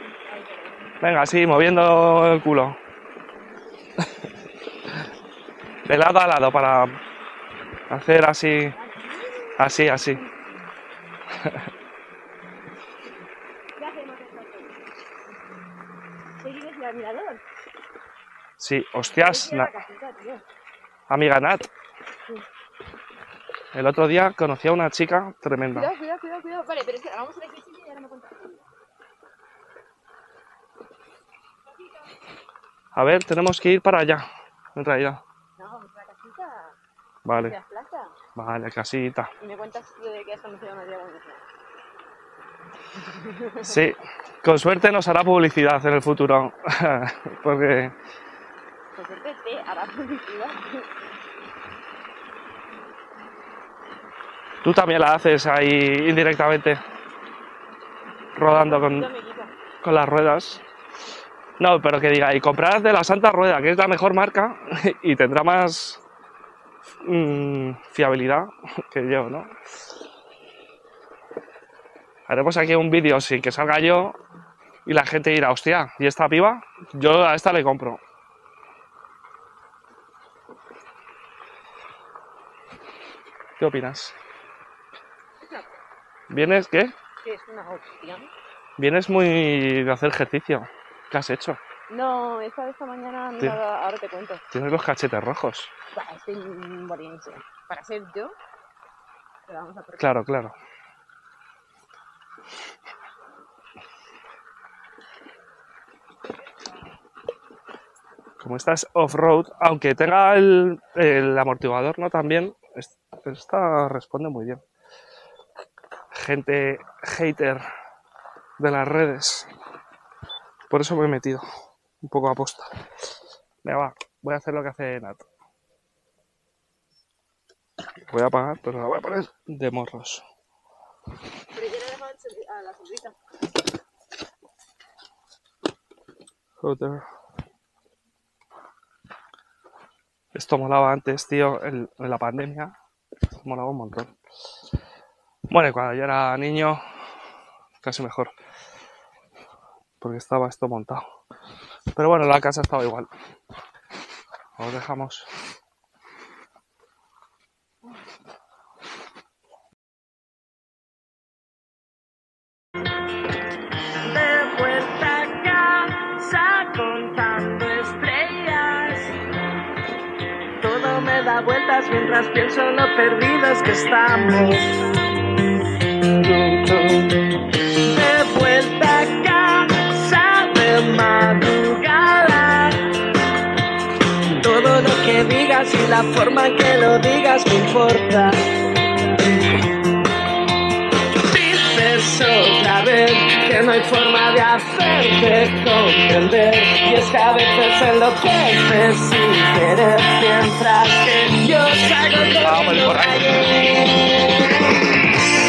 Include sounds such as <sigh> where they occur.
Venga, así, moviendo el culo. <laughs> De lado a lado para hacer así, así, así. <laughs> Sí, hostias, la. Amiga Nat. El otro día conocí a una chica tremenda. Cuidado, cuidado, cuidado, cuidado. Vale, pero espera, vamos a la y ahora me cuentas. A ver, tenemos que ir para allá, en realidad. No, la casita. Vale, la plaza. vale, casita. Y me cuentas de que has conocido a buenísima. Sí, con suerte nos hará publicidad en el futuro. <laughs> Porque Publicidad. <laughs> tú también la haces ahí indirectamente, rodando con, con las ruedas. No, pero que diga, y comprad de la Santa Rueda, que es la mejor marca <laughs> y tendrá más mm, fiabilidad <laughs> que yo, ¿no? Haremos aquí un vídeo sin que salga yo y la gente dirá, hostia, ¿y esta piba? Yo a esta le compro. ¿Qué opinas? ¿Vienes qué? ¿Qué es una opción? Vienes muy de hacer ejercicio. ¿Qué has hecho? No, esta de esta mañana, nada, ahora te cuento. Tienes los cachetes rojos. Bah, estoy muriéndose. Para ser yo, pero vamos a por Claro, claro. Como estás off-road, aunque tenga el, el amortiguador, ¿no? También, esta responde muy bien. Gente hater de las redes. Por eso me he metido un poco a posta. Venga, va, voy a hacer lo que hace Nat. Voy a apagar, pero la voy a poner de morros. A la. Joder. Esto molaba antes, tío, en, en la pandemia. Molaba un montón. Bueno, y cuando yo era niño, casi mejor. Porque estaba esto montado. Pero bueno, la casa estaba igual. Os dejamos. Vueltas mientras pienso en lo perdidos que estamos. De vuelta a casa de madrugada. Todo lo que digas y la forma en que lo digas me importa. Dices otra vez que no hay forma de hacerte comprender. Y es que a veces enloqueces sin querer Mientras que yo salgo Vamos,